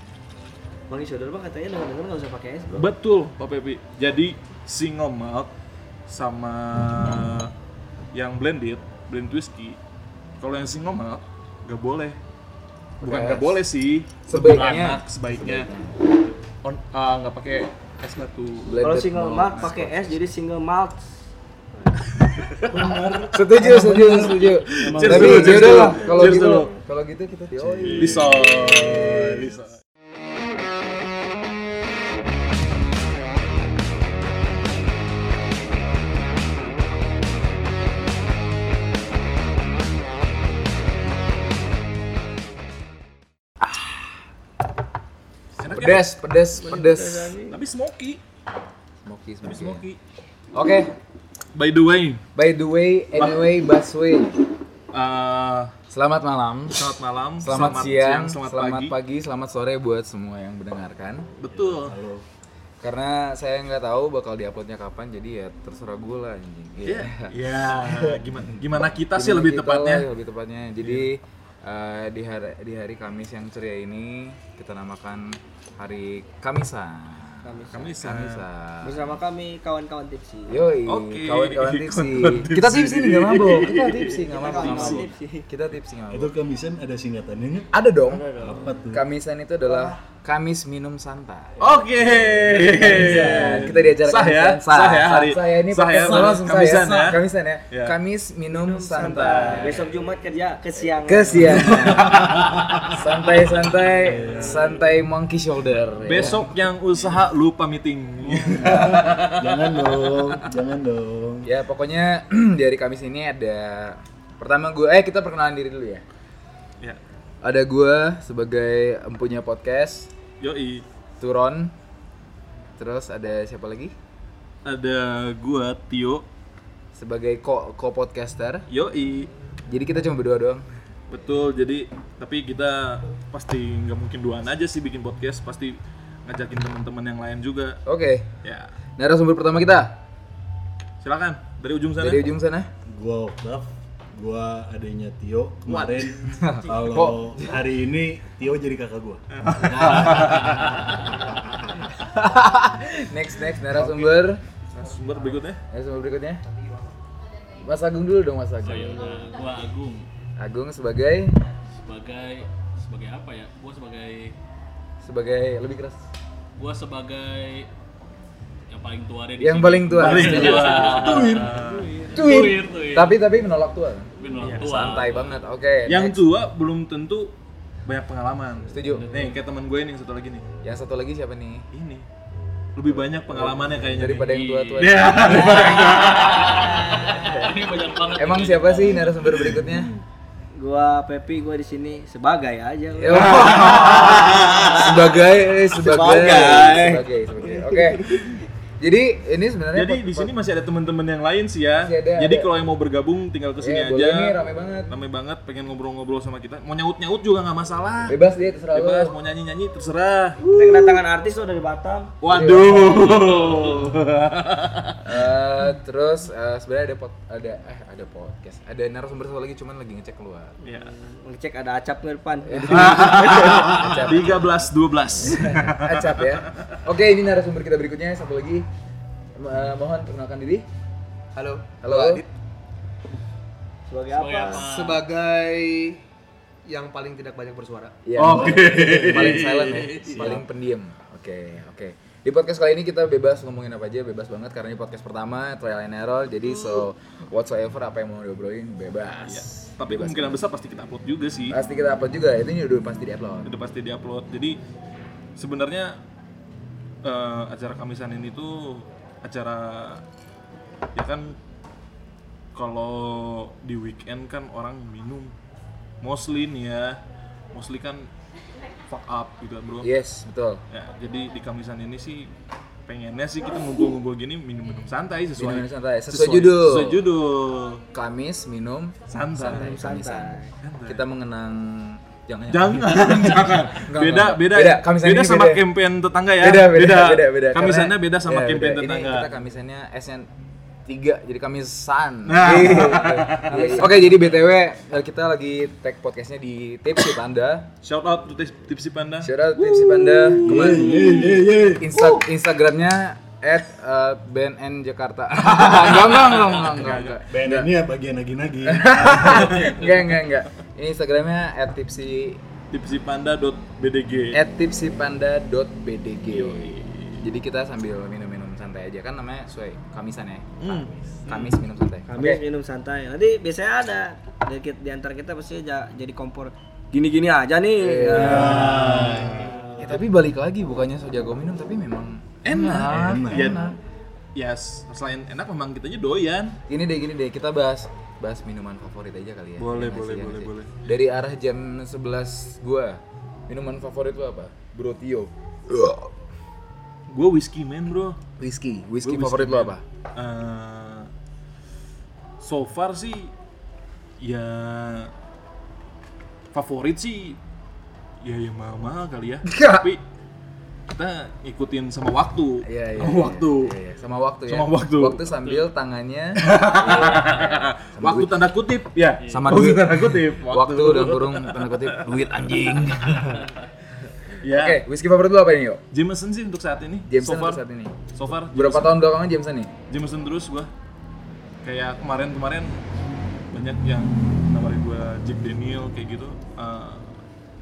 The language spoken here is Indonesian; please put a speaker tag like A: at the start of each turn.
A: Bang Isodol bang katanya dengar-dengar nggak usah pakai es bro.
B: Betul, Pak Pepi. Jadi single malt sama yang blended, blend whiskey. Kalau yang single malt nggak boleh. Bukan nggak boleh sih.
C: Sebaiknya.
B: anak sebaiknya on- ah, nggak pakai es batu.
A: Kalau
C: Blended
A: single
C: malt.
A: malt pakai es jadi single malt.
C: Setuju, setuju, setuju.
B: Cheers
C: Tapi
B: dulu,
C: ya
B: cheers
C: udah
B: dulu.
C: lah, kalau
B: Cheers
C: gitu,
B: dulu.
C: kalau gitu kita yoi.
B: Lisa, Lisa. Enak ya?
C: Pedes, pedes, pedes.
B: Tapi smoky,
C: Smoky,
B: tapi
C: smoky. Oke,
B: smoky. By the way,
C: by the way, anyway, busway.
B: eh,
C: Selamat malam.
B: selamat malam,
C: Selamat, siang,
B: selamat,
C: selamat pagi.
B: pagi.
C: selamat sore buat semua yang mendengarkan.
B: Betul.
C: Karena saya nggak tahu bakal diuploadnya kapan, jadi ya terserah gue lah anjing. Iya.
B: Iya. Ya, gimana gimana kita sih
C: Gimana
B: lebih
C: Iya, kita
B: tepatnya?
C: lah, lebih tepatnya. Jadi eh, di hari di hari Kamis yang ceria ini kita namakan hari Kamisan.
A: Kami
B: Kami
C: Kamisan.
A: bersama kami kawan-kawan tipsi.
C: Yoi,
B: Oke,
C: kawan-kawan tipsi.
B: kawan-kawan tipsi.
C: Kita tipsi nih, nggak mabok. Kita tipsi, nggak mabok. nggak
A: Kawan-kawan
C: mabok.
A: tipsi.
C: Kita tipsi nggak
D: Nah, Itu
C: mabok.
D: kamisan ada singkatannya nggak?
C: Ada dong.
D: Apa tuh?
C: Kamisan itu adalah Kamis minum santai.
B: Oke.
C: Kita kan? di acara
B: sah ya,
C: Kamisan,
B: sah, ya hari.
C: Saya ini
B: sah
C: pakai
B: ya,
C: sama langsung saya.
B: Kamisan ya.
C: Kamisan ya.
B: Iya.
C: Kamis minum santai.
A: Besok Jumat kerja kesiangan.
C: Kesiangan. Santai-santai, santai monkey shoulder. ya.
B: Iya. Besok yang usaha lupa meeting.
D: jangan dong, jangan dong.
C: Ya pokoknya di hari Kamis ini ada pertama gue eh kita perkenalan diri dulu ya.
B: ya.
C: Ada gue sebagai empunya podcast
B: Yoi.
C: Turon. Terus ada siapa lagi?
B: Ada gua Tio.
C: Sebagai co co-podcaster.
B: Yoi.
C: Jadi kita cuma berdua doang.
B: Betul. Jadi tapi kita pasti nggak mungkin duaan aja sih bikin podcast, pasti ngajakin teman-teman yang lain juga.
C: Oke.
B: Ya.
C: Narasumber pertama kita
B: Silakan dari ujung sana.
C: dari ujung sana.
D: Gua Octav, gua adanya Tio
B: What?
D: kemarin. Kalau hari ini Tio jadi kakak gua.
C: Next next narasumber.
B: Nah, Sumber berikutnya.
C: Narasumber berikutnya. Mas Agung dulu dong Mas Agung.
E: Saya udah gua Agung
C: Agung sebagai
E: sebagai sebagai apa ya? Gua sebagai
C: sebagai lebih keras.
E: gua sebagai yang paling tua deh di
C: Yang
E: sini.
C: paling tua.
B: Tuin.
E: Tuir, tuir.
C: Tapi tapi menolak tua. kan?
E: Tapi menurut tua.
C: Santai banget. Oke.
B: Iya, Yang
C: next.
B: tua belum tentu banyak pengalaman.
C: setuju.
B: Nih, kayak teman gue ini yang satu lagi nih.
C: Yang satu lagi siapa nih?
B: Ini lebih banyak pengalamannya Iya, kayaknya.
C: Daripada yang tua-tua.
B: Iya.
E: Ini banyak banget.
C: Emang
E: ini.
C: siapa sih narasumber berikutnya?
A: Gua Pepi, gua di sini sebagai aja.
C: Yo. sebagai eh, sebagai
B: Sebagai.
C: sebagai sebagai. Oke. Jadi ini sebenarnya
B: Jadi
C: pod-
B: di sini
C: pod-
B: masih ada teman-teman yang lain sih ya.
C: Masih ada,
B: Jadi
C: ada.
B: kalau yang mau bergabung tinggal ke sini
C: Iya,
B: aja.
C: boleh nih, rame banget.
B: Rame banget, pengen ngobrol-ngobrol sama kita. Mau nyaut-nyaut juga nggak masalah.
C: bebas Iya. dia terserah lu.
B: Bebas, mau nyanyi-nyanyi terserah.
A: Kita kedatangan artis tuh dari Batam.
B: Waduh.
C: Eh, terus eh, sebenarnya ada pod, ada eh ada podcast. Ada narasumber satu lagi cuman lagi ngecek keluar.
A: Ya.
B: Iya.
A: Ngecek ada acap nggak di depan.
C: Ya.
B: 13 12.
C: Acap ya. Oke, ini narasumber kita berikutnya satu lagi. Eh, mohon perkenalkan diri. Halo. Halo.
A: Sebagai
E: Sebagai
A: apa?
E: apa?
F: sebagai yang paling tidak banyak bersuara.
C: Iya.
B: Oke.
C: Paling silent ya, paling pendiam. Oke, oke. Di podcast kali ini kita bebas ngomongin apa aja, bebas banget karena ini podcast pertama, trial and error. Jadi so whatsoever apa yang mau diobrolin bebas.
B: Iya. Tapi kemungkinan besar pasti kita upload juga sih.
C: Pasti kita upload juga, itu ini udah pasti di-upload.
B: udah pasti diupload jadi sebenarnya eh, acara kamisan ini tuh acara ya kan kalau di weekend kan orang minum mostly nih ya mostly kan fuck up gitu kan, bro
C: Yes, betul.
B: ya, jadi di kamisan ini sih pengennya sih kita ngumpul-ngumpul gini minum-minum santai sesuai
C: Minum-minum santai, sesuai judul.
B: sesuai judul
C: Kamis minum
B: santai,
C: kamisan.
B: Santai.
C: Kita mengenang jangan. ya.
B: Jangan, ya. jangan.
C: Enggak,
B: Beda,
C: enggak.
B: beda,
C: Beda,
B: beda,
C: Kamisan ini
B: sama
C: beda.
B: campaign tetangga ya.
C: Beda, beda, beda, beda.
B: Kamisannya
C: Karena-
B: beda sama
C: iya,
B: campaign
C: beda. Ini
B: tetangga.
C: kita kamisannya esnya tiga jadi kami san
B: Nah.
C: Iya. oke jadi btw eh, kita lagi tag podcastnya di tipsi panda
B: Shout out to Tips- Tipsy Panda.
C: shout out tipsi panda kemarin
D: Yeay, yeay, yeay.
C: Insta instagramnya at eh, BNN Jakarta enggak enggak enggak enggak enggak enggak
D: BNN ini ya bagian nagi-nagi.
C: enggak enggak enggak ini instagramnya at tipsi
B: tipsypanda.bdg.
C: at tipsypanda.bdg jadi kita sambil minum-minum santai aja kan namanya sesuai kamisan ya kamis kamis minum santai
A: Kami minum santai. Nanti biasanya ada di, kit- di antara kita pasti ja- jadi kompor. Gini-gini aja nih.
C: Iya. Ya, tapi balik lagi bukannya so jago minum tapi memang
B: Enak.
C: enak,
B: Ya,
C: enak.
B: Yes, selain enak memang kitanya doyan.
C: Gini deh gini deh kita bahas bahas minuman favorit aja kali ya. Ya
B: Boleh,
C: nggak sih,
B: boleh,
C: ya
B: boleh,
C: nggak
B: boleh.
C: sih? Dari arah jam 11 gua minuman favorit lu apa? Brotio.
B: Gue whiskey man bro.
C: Whisky, whisky
B: Gua
C: favorit lu
B: man.
C: apa?
B: Eh, so far sih ya favorit sih ya yang mahal-mahal kali ya. Tapi kita ngikutin sama waktu.
C: Iya, iya.
B: Sama
C: iya,
B: waktu.
C: iya, iya. Sama waktu ya.
B: Sama waktu.
C: Waktu sambil tangannya Sama
B: waktu
C: duit. Iya.
B: tanda kutip ya.
C: Sama
B: waktu
C: duit.
B: tanda kutip.
C: waktu dalam kurung tanda kutip duit anjing.
B: Ya.
C: Oke, whisky favorit lu apa ini, yo?
B: Jameson sih untuk saat ini.
C: Jameson
B: so far,
C: untuk saat ini.
B: So far
C: Berapa tahun belakangan Jameson nih?
B: Jameson terus gua kayak kemarin-kemarin banyak yang nawarin gua Jack Daniel kayak gitu Eh,